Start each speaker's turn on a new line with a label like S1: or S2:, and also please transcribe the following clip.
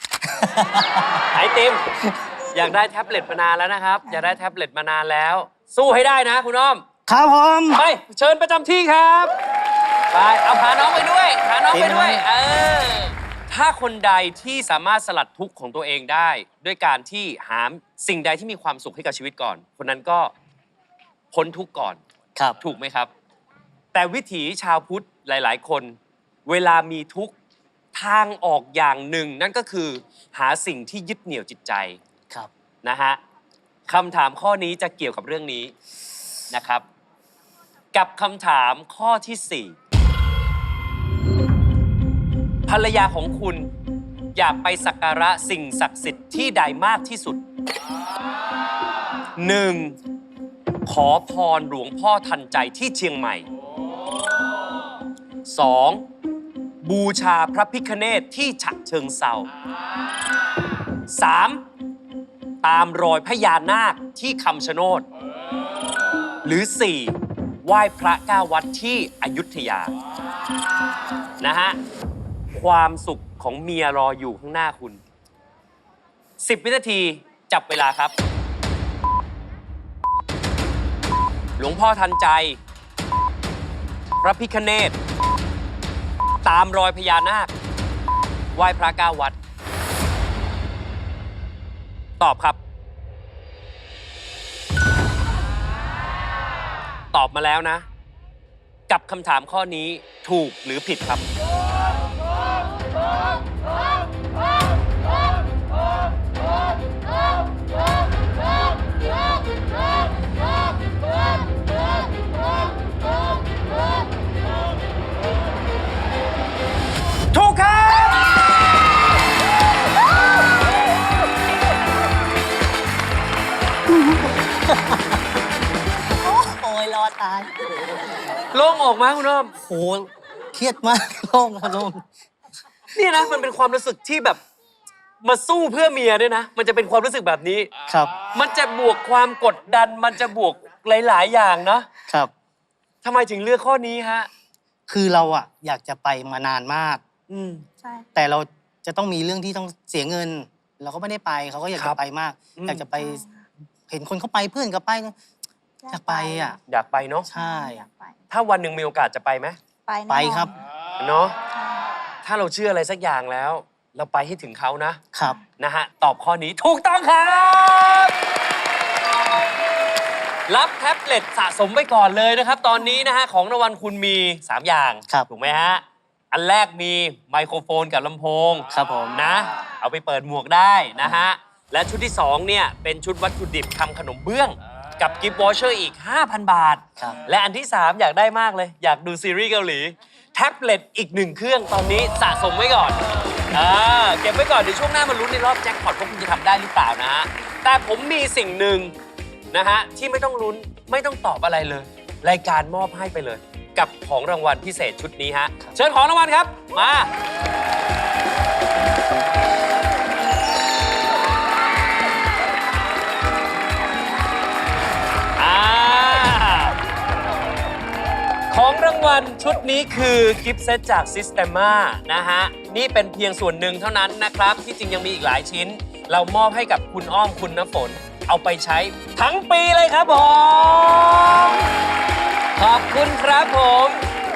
S1: ไอติม อยากได้แท็บเล็ตมานานแล้วนะครับ อยากได้แท็บเล็ตมานานแล้ว สู้ให้ได้นะคุณอ้อม
S2: ครับผม
S1: ไปเชิญประจำที่ครับ ไป เอาพาน้องไปด้วย พาน้องไปด้วย เออ ถ้าคนใดที่สามารถสลัดทุกข์ของตัวเองได้ ด้วยการที่หาสิ่งใดที่มีความสุขให้กับชีวิตก่อน คนนั้นก็พ้นทุกข์ก่อน
S2: ครับ
S1: ถูกไหมครับ แต่วิถีชาวพุทธหลาย ๆ คน เวลามีทุกข์ทางออกอย่างหนึ่ง นั่นก็คือหาสิ่งที่ยึดเหนี่ยวจิตใจ
S2: ครับ
S1: นะฮะคำถามข้อนี้จะเกี่ยวกับเรื่องนี้นะครับ กับคำถามข้อที่ 4 ภรรยาของคุณอยากไปสักการะสิ่งศักดิ์สิทธิ์ที่ใดมากที่สุด 1. ขอพรหลวงพ่อทันใจที่เชียงใหม่ 2. บูชาพระพิคเนตที่ฉะเชิงเซา 3. ตามรอยพญานาคที่คำชะโนด หรือ 4. ไหว้พระเก้าวัดที่อยุธยา นะฮะ ความสุขของเมียรออยู่ข้างหน้าคุณ 10 วินาทีจับเวลาครับ หลวงพ่อทันใจ พระพิคเนตตามรอยพญานาค ไหว้พระเก้าวัด ตอบครับ ตอบมาแล้วนะ กับคำถามข้อนี้ถูกหรือผิดครับา
S2: ย
S1: โล่งออกมาคุณอ้อม
S2: โหเครียดมากโล่งครับโล่ง
S1: เนี่ยนะมันเป็นความรู้สึกที่แบบ มาสู้เพื่อเมียด้วยนะ มันจะเป็นความรู้สึกแบบนี้
S2: ครับ
S1: มันจะบวกความกดดัน มันจะบวกหลาย ๆ อย่างเนาะ
S2: ครับ
S1: ทำไมถึงเลือกข้อนี้ฮะ
S2: คือเราอะอยากจะไปมานานมาก
S1: อืม
S3: ใช่
S2: แต่เราจะต้องมีเรื่องที่ต้องเสียเงิน เราก็ไม่ได้ไปเขาก็อยาก
S1: ครั
S2: จะ
S1: บ
S2: ไปมาก
S1: อืม
S2: อยากจะไป เห็นคนเขาไปเพื่อนก็ไปนะ อยากไปอะ
S1: อยากไปเนาะ
S2: ใช่
S3: อยากไป
S1: ถ้าวันหนึ่งมีโอกาสจะไปไหม
S3: ไปแน่นอน
S2: ไปครับ
S1: เนาะถ้าเราเชื่ออะไรสักอย่างแล้ว เราไปให้ถึงเขานะ
S2: ครับ
S1: นะฮะตอบข้อนี้ถูกต้องครับ รับแท็บเล็ตสะสมไปก่อนเลยนะครับ ตอนนี้นะฮะของรางวัลคุณมี 3 อย่าง
S2: ครับ
S1: ถูกไหมฮะอันแรกมีไมโครโฟนกับลำโพง
S2: ครับผม
S1: นะ เอาไปเปิดหมวกได้นะฮะและชุดที่2เนี่ยเป็นชุดวัตถุดิบทำขนมเบื้อง กับกิฟต์วอเชอร์อีก 5,000 บาท
S2: ครับ
S1: และอันที่ 3 อยากได้มากเลย อยากดูซีรีส์เกาหลี แท็บเล็ตอีกหนึ่งเครื่องตอนนี้สะสมไว้ก่อนอ่าเก็บไว้ก่อน เดี๋ยวช่วงหน้ามาลุ้นในรอบแจ็คพอตว่าคุณจะทำได้หรือเปล่านะฮะแต่ผมมีสิ่งหนึ่งนะฮะที่ไม่ต้องลุ้นไม่ต้องตอบอะไรเลย รายการมอบให้ไปเลย กับของรางวัลพิเศษชุดนี้ฮะเชิญของรางวัลครับมา ชุดนี้คือกิฟต์เซตจาก Systema นะฮะ นี่เป็นเพียงส่วนหนึ่งเท่านั้นนะครับ ที่จริงยังมีอีกหลายชิ้น เรามอบให้กับคุณอ้อมคุณน้ำฝน เอาไปใช้ทั้งปีเลยครับผม ขอบคุณครับผม